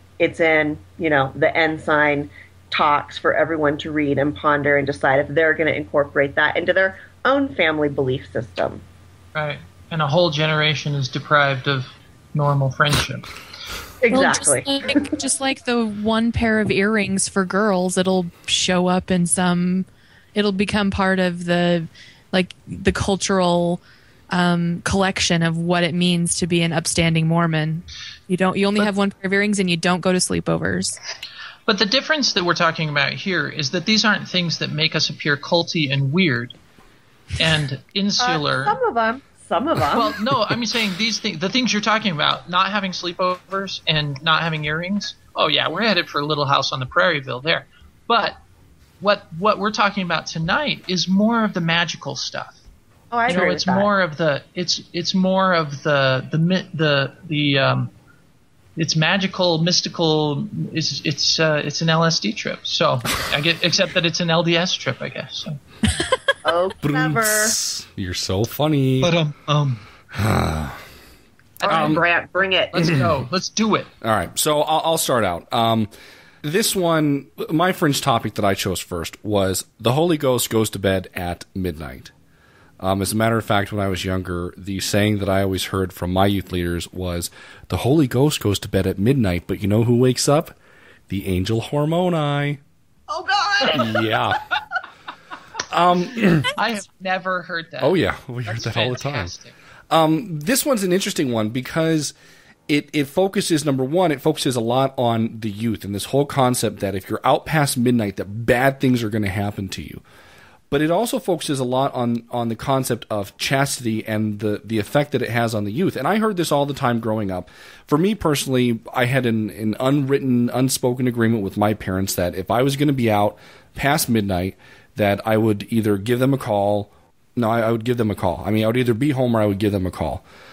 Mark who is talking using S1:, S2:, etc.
S1: it's in, you know, the ensign talks for everyone to read and ponder and decide if they're going to incorporate that into their own family belief system.
S2: Right. And a whole generation is deprived of normal friendship.
S1: Exactly.
S3: Well, just, like, just like the one pair of earrings for girls, it'll show up in some. It'll become part of the, like the cultural um, collection of what it means to be an upstanding Mormon. You don't. You only have one pair of earrings, and you don't go to sleepovers.
S2: But the difference that we're talking about here is that these aren't things that make us appear culty and weird and insular.
S1: Uh, some of them. Some of them.
S2: well, no, I'm saying these things, the things you're talking about, not having sleepovers and not having earrings. Oh yeah, we're headed for a little house on the Prairieville there. But what what we're talking about tonight is more of the magical stuff.
S1: oh, I
S2: you
S1: agree
S2: know, it's more of the it's it's more of the the the the um, it's magical, mystical. It's it's uh, it's an LSD trip. So I get except that it's an LDS trip, I guess. So.
S1: Oh, clever.
S4: You're so funny.
S2: um um.
S1: All right, Brandt, bring it.
S2: Let's go. Let's do it.
S4: All right, so I'll, I'll start out. Um, this one, my fringe topic that I chose first was the Holy Ghost goes to bed at midnight. Um, as a matter of fact, when I was younger, the saying that I always heard from my youth leaders was, "The Holy Ghost goes to bed at midnight, but you know who wakes up? The angel hormoni."
S1: Oh God!
S4: yeah.
S2: Um, I have never heard that.
S4: Oh yeah, we heard
S2: That's
S4: that all the time.
S2: fantastic.
S4: Um, this one's an interesting one because it, it focuses number one it focuses a lot on the youth and this whole concept that if you're out past midnight that bad things are going to happen to you but it also focuses a lot on on the concept of chastity and the the effect that it has on the youth and i heard this all the time growing up for me personally i had an, an unwritten unspoken agreement with my parents that if i was going to be out past midnight that i would either give them a call no I, I would give them a call i mean i would either be home or i would give them a call